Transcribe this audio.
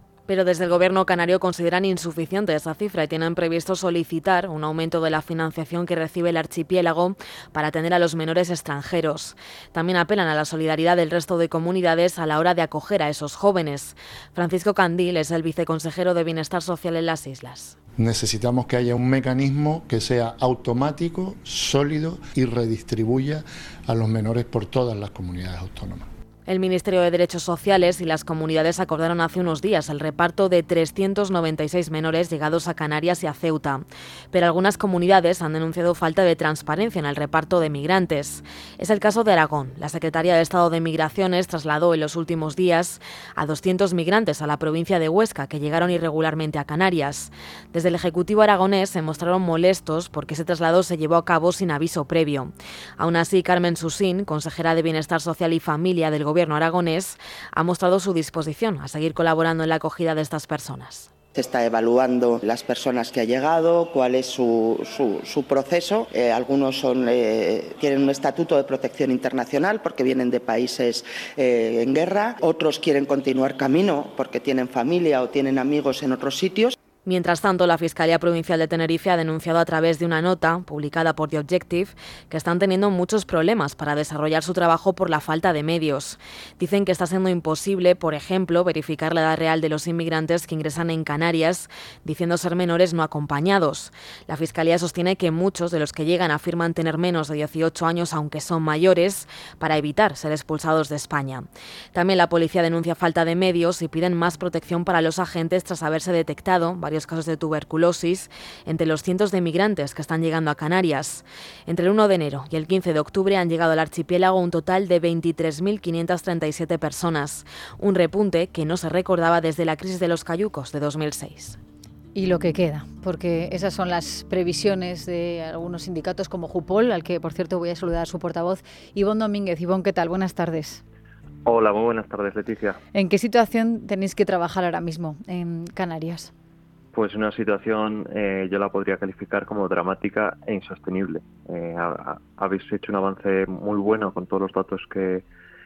pero desde el Gobierno canario consideran insuficiente esa cifra y tienen previsto solicitar un aumento de la financiación que recibe el archipiélago para atender a los menores extranjeros. También apelan a la solidaridad del resto de comunidades a la hora de acoger a esos jóvenes. Francisco Candil es el viceconsejero de Bienestar Social en las islas. Necesitamos que haya un mecanismo que sea automático, sólido y redistribuya a los menores por todas las comunidades autónomas. El Ministerio de Derechos Sociales y las comunidades acordaron hace unos días el reparto de 396 menores llegados a Canarias y a Ceuta. Pero algunas comunidades han denunciado falta de transparencia en el reparto de migrantes. Es el caso de Aragón. La Secretaría de Estado de Migraciones trasladó en los últimos días a 200 migrantes a la provincia de Huesca que llegaron irregularmente a Canarias. Desde el Ejecutivo aragonés se mostraron molestos porque ese traslado se llevó a cabo sin aviso previo. Aún así, Carmen Susín, consejera de Bienestar Social y Familia del Gobierno aragonés, ha mostrado su disposición a seguir colaborando en la acogida de estas personas. Se está evaluando las personas que ha llegado, cuál es su, proceso. Eh, algunos eh, tienen un estatuto de protección internacional porque vienen de países eh, en guerra, otros quieren continuar camino porque tienen familia o tienen amigos en otros sitios. Mientras tanto, la Fiscalía Provincial de Tenerife ha denunciado a través de una nota publicada por The Objective que están teniendo muchos problemas para desarrollar su trabajo por la falta de medios. Dicen que está siendo imposible, por ejemplo, verificar la edad real de los inmigrantes que ingresan en Canarias, diciendo ser menores no acompañados. La Fiscalía sostiene que muchos de los que llegan afirman tener menos de 18 años, aunque son mayores, para evitar ser expulsados de España. También la policía denuncia falta de medios y piden más protección para los agentes tras haberse detectado varios casos de tuberculosis entre los cientos de migrantes que están llegando a Canarias. Entre el 1 de enero y el 15 de octubre han llegado al archipiélago un total de 23.537 personas, un repunte que no se recordaba desde la crisis de los cayucos de 2006 y lo que queda, porque esas son las previsiones de algunos sindicatos como Jupol, al que por cierto voy a saludar a su portavoz, Ivonne Domínguez. Ivonne, ¿qué tal? Buenas tardes. Hola, muy buenas tardes, Leticia. ¿En qué situación tenéis que trabajar ahora mismo en Canarias? Pues una situación eh, yo la podría calificar como dramática e insostenible. Eh, habéis hecho un avance muy bueno con todos los datos que